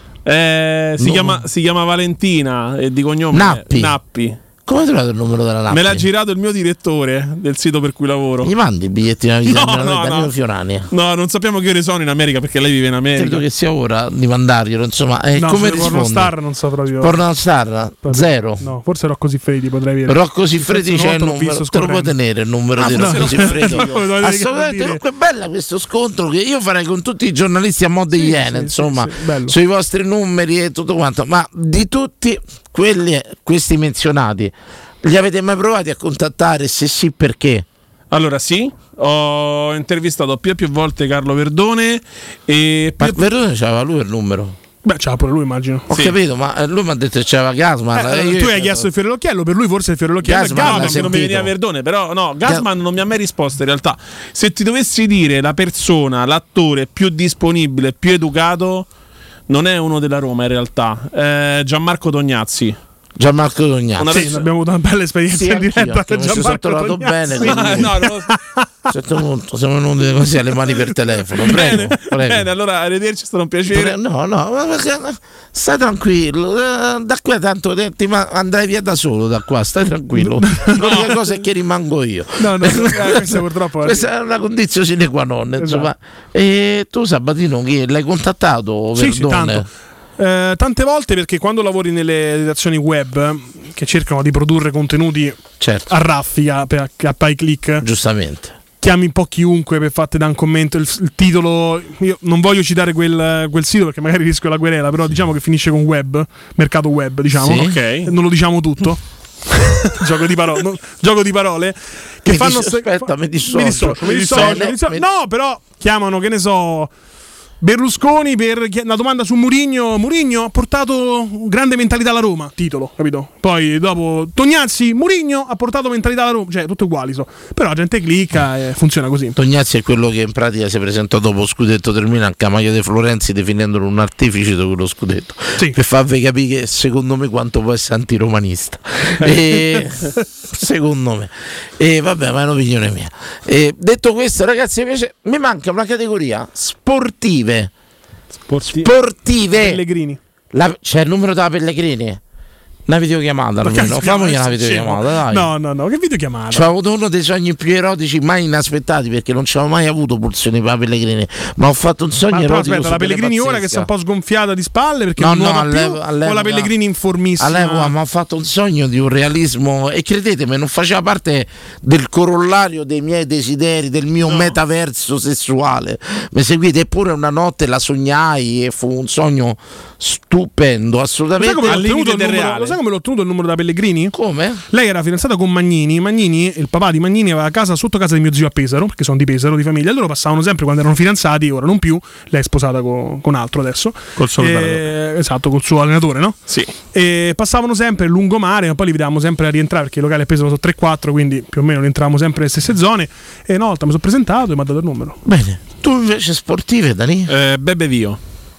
Eh, si, No. chiama, si chiama Valentina e di cognome Nappi. Nappi. Come hai trovato il numero della Me l'ha lapide? girato il mio direttore del sito per cui lavoro. Gli mandi i biglietti della visita No, di Milano no, da Danilo no. Fiorani. No, non sappiamo che ore sono in America perché lei vive in Credo America. che sia ora di mandarglielo, insomma, eh, No, come sulle rispondi? Pornostar non so proprio. Pornostar, zero. No, forse ero così freddi, potrei dire. Rocco Forse Siffredi una c'è il volta l'ho numero, visto te lo puoi scorrendo. Ah, tenere il numero di no, Rocco no, Siffredi? no, no, no, Assolutamente, dire. dunque è bella questo scontro che io farei con tutti i giornalisti a mo' di Sì, Iene, sì, insomma, sì, sì, bello. sui vostri numeri e tutto quanto, ma di tutti quelli, questi menzionati, li avete mai provati a contattare? Se sì, perché? Allora, sì, ho intervistato più e più volte Carlo Verdone e Ma più- Verdone c'aveva lui il numero. Beh, c'ha pure lui, immagino. Ho Sì. capito, ma eh, lui mi ha detto che c'era Gasman. Eh, eh, tu io- hai chiesto il fiore all'occhiello, per lui forse il fiore all'occhiello è Gasman, Gasman. No, perché non mi sentito. veniva Verdone, però no, Gasman non mi ha mai risposto in realtà. Se ti dovessi dire la persona, l'attore più disponibile, più educato, non è uno della Roma in realtà, è Gianmarco Tognazzi. Gianmarco Dognazzi. Una Sì, persona- abbiamo avuto una bella esperienza Ah, Sì, in anch'io, diretta. anch'io, mi ci sono trovato bene, quindi- No, no, non lo- A un certo punto siamo venuti così alle mani per telefono. Prego, bene, prego. bene, allora arrivederci, è stato un Pre- piacere. No, no, ma perché- stai tranquillo. eh, Da qui a tanto tempo ma andrai via da solo da qua, stai tranquillo. L'unica cosa è che rimango io. No, no, eh, questa purtroppo è- Esatto. Questa è una condizione sine qua non. Insomma. E tu Sabatino che l'hai contattato Sì, sì, Verdone? tanto. Eh, tante volte perché quando lavori nelle redazioni web eh, che cercano di produrre contenuti Certo, a raffica per, a pay click giustamente. chiami un po' chiunque per farti da un commento il, il titolo io non voglio citare quel, quel sito perché magari rischio la querela però diciamo che finisce con web mercato web diciamo Sì. Ok. non lo diciamo tutto gioco, di paro- no, gioco di parole che Mi fanno dis- aspetta, mi dissocio, mi dissocio, mi mi dissocio, dissocio. mi dissocio. Mi- no però chiamano che ne so Berlusconi per chi- una domanda su Murigno Murigno ha portato grande mentalità alla Roma titolo capito poi dopo Tognazzi Murigno ha portato mentalità alla Roma cioè tutti uguali so però la gente clicca e funziona così Tognazzi è quello che in pratica si presentò dopo lo scudetto del Milan Camaglio De Florenzi definendolo un artifice di quello scudetto Sì. per farvi capire che secondo me quanto può essere antiromanista E- secondo me e vabbè ma è un'opinione mia E detto questo ragazzi invece mi manca una categoria sportive sportive Pellegrini La- c'è il numero della Pellegrini una videochiamata almeno famogli una videochiamata dai no no no che videochiamata Ci ho avuto uno dei sogni più erotici mai inaspettati perché non ci avevo mai avuto pulsioni per la Pellegrini, ma ho fatto un sogno Ma però erotico. aspetta, la super Pellegrini ora che pazzesca. sta un po' sgonfiata di spalle perché No, non no, nuota all'epo- più, o all'epoca- la Pellegrini informissima. All'epoca mi ha fatto un sogno di un realismo e credetemi non faceva parte del corollario dei miei desideri, del mio metaverso sessuale. Mi seguite? Eppure una notte la sognai e fu un sogno stupendo, Lo sai assolutamente. come l'ho Al ottenuto limite il del numero- reale. lo sai come l'ho ottenuto il numero da Pellegrini? Come? Lei era fidanzata con Magnini, Magnini, il papà di Magnini aveva casa sotto casa di mio zio a Pesaro, perché sono di Pesaro di famiglia, e loro passavano sempre quando erano fidanzati, ora non più, lei è sposata co- con altro adesso. Col suo Eh, allenatore. Esatto, col suo allenatore, no? Sì. E passavano sempre lungomare, ma poi li vedevamo sempre a rientrare perché i locali a Pesaro sono 3-4, quindi più o meno rientravamo sempre nelle stesse zone. E una volta mi sono presentato e mi ha dato il numero. Bene. Tu invece sportive, Dani? Eh, Bebe Vio.